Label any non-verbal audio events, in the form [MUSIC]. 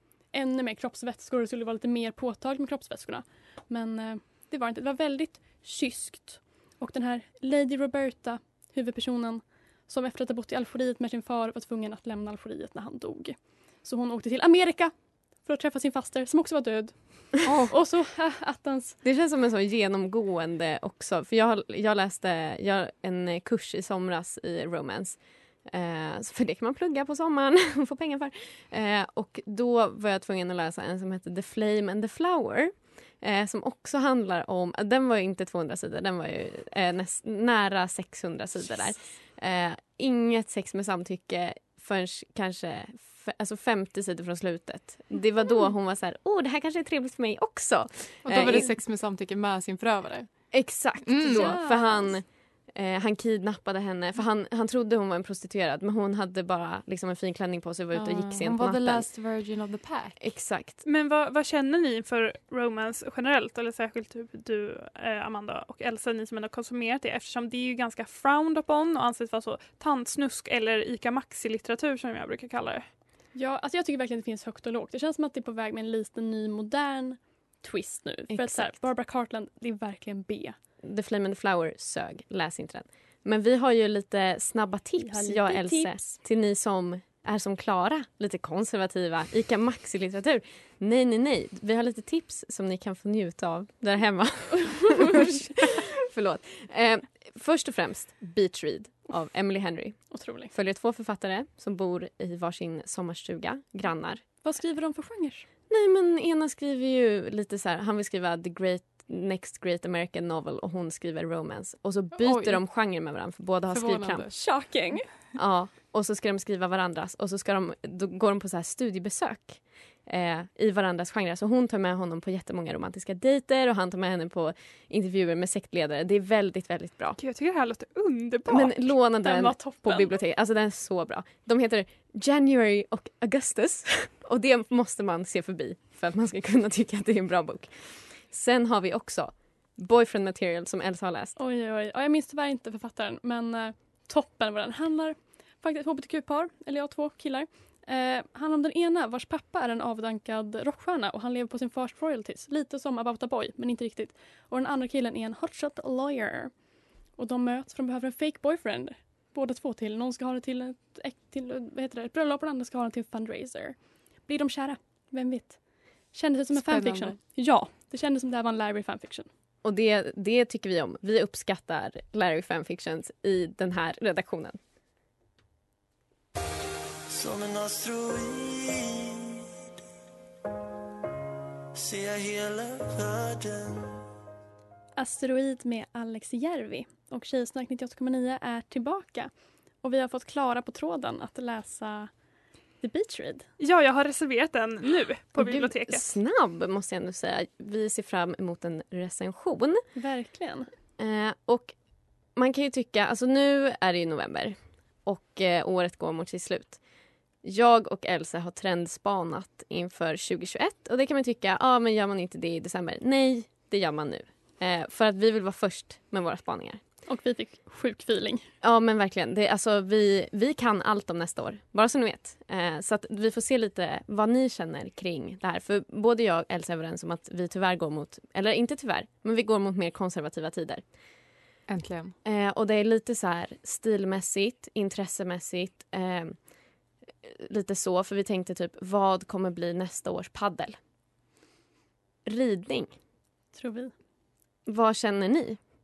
ännu mer kroppsvätskor. Det skulle vara lite mer påtagligt med kroppsvätskorna. Men eh, det var det inte. Det var väldigt kyskt. Och den här Lady Roberta, huvudpersonen, som efter att ha bott i Algeriet med sin far var tvungen att lämna Algeriet när han dog. Så hon åkte till Amerika för att träffa sin faster som också var död. Och så äh, attans. Det känns som en så genomgående också. För jag, jag läste jag, en kurs i somras i romance. Eh, för det kan man plugga på sommaren [LAUGHS] och få pengar för. Eh, och då var jag tvungen att läsa en som heter The Flame and the Flower. Eh, som också handlar om, den var ju inte 200 sidor, den var ju eh, näst, nära 600 sidor där. Eh, inget sex med samtycke förrän kanske alltså 50 sidor från slutet. Det var då hon var så här, åh det här kanske är trevligt för mig också. Och då var det Eh, sex med samtycke med sin förövare. Exakt Mm. då, Yes. för han, eh, han kidnappade henne. För han, han trodde hon var en prostituerad men hon hade bara liksom en fin klänning på sig och var ute och Ah, gick sent Hon på var the natten. last virgin of the pack. Exakt. Men vad, vad känner ni för romance generellt? Eller särskilt typ du, eh, Amanda och Elsa, ni som ändå konsumerat det eftersom det är ju ganska frowned upon och anses vara så tantsnusk eller ICA Maxi-litteratur som jag brukar kalla det. Ja, alltså jag tycker verkligen att det finns högt och lågt. Det känns som att det är på väg med en liten ny modern twist nu. För att så här. Barbara Cartland, det är verkligen B. The Flame and the Flower sög. Läs inte den. Men vi har ju lite snabba tips, lite jag och Else, tips. till ni som är som Klara, lite konservativa, ICA Maxi-litteratur. Nej, nej, nej. Vi har lite tips som ni kan få njuta av där hemma. [LAUGHS] Förlåt. Eh, först och främst Beach Read av Emily Henry. Otroligt. Följer två författare som bor i varsin sommarstuga, grannar. Vad skriver de för genre? Nej men ena skriver ju lite så här, han vill skriva the great next great American novel och hon skriver romance. Och så byter Oj. de genre med varandra för båda har skrivkramp. Shocking! Ja, och så ska de skriva varandras och så ska de, då går de på så här studiebesök eh, i varandras genrer. Så hon tar med honom på jättemånga romantiska dejter och han tar med henne på intervjuer med sektledare. Det är väldigt, väldigt bra. Gud, jag tycker det här låter underbart. Men låna Den den på biblioteket. Alltså den är så bra. De heter January och Augustus. [LAUGHS] Och det måste man se förbi för att man ska kunna tycka att det är en bra bok. Sen har vi också Boyfriend material som Elsa har läst. Oj, oj, oj. Ja, jag minns tyvärr inte författaren, men eh, toppen vad den handlar. Faktiskt hbtq-par, eller ja, två killar. Eh, handlar om den ena vars pappa är en avdankad rockstjärna och han lever på sin fars royalties. Lite som About a Boy, men inte riktigt. Och den andra killen är en hotshot lawyer. Och de möts för de behöver en fake boyfriend. Båda två till. Någon ska ha det till ett, till, vad heter det, ett bröllop och den andra ska ha det till en fundraiser. Blir de kära? Vem vet? Kändes det som en Spännande. fanfiction? Ja, det kändes som det här var en Larry fanfiction. Och det, det tycker vi om. Vi uppskattar Larry fanfictions i den här redaktionen. Som en asteroid ser jag hela världen Asteroid med Alex Järvi. Och Tjejsnack 98,9 är tillbaka. Och vi har fått Klara på tråden att läsa The Beach Read. Ja, jag har reserverat den nu på Och du, biblioteket. Snabb måste jag ändå säga. Vi ser fram emot en recension. Verkligen. Eh, och man kan ju tycka, alltså nu är det ju november och eh, året går mot sitt slut. Jag och Elsa har trendspanat inför 2021 och det kan man tycka, ah, men gör man inte det i december? Nej, det gör man nu. Eh, för att vi vill vara först med våra spaningar. Och vi fick sjuk feeling. Ja men verkligen. Det, alltså, vi, vi kan allt om nästa år. Bara så ni vet. Eh, så att vi får se lite vad ni känner kring det här. För både jag och Elsa är överens om att vi tyvärr går mot, eller inte tyvärr, men vi går mot mer konservativa tider. Äntligen. Eh, och det är lite så här stilmässigt, intressemässigt. Eh, lite så, för vi tänkte typ vad kommer bli nästa års paddel? Ridning. Tror vi. Vad känner ni?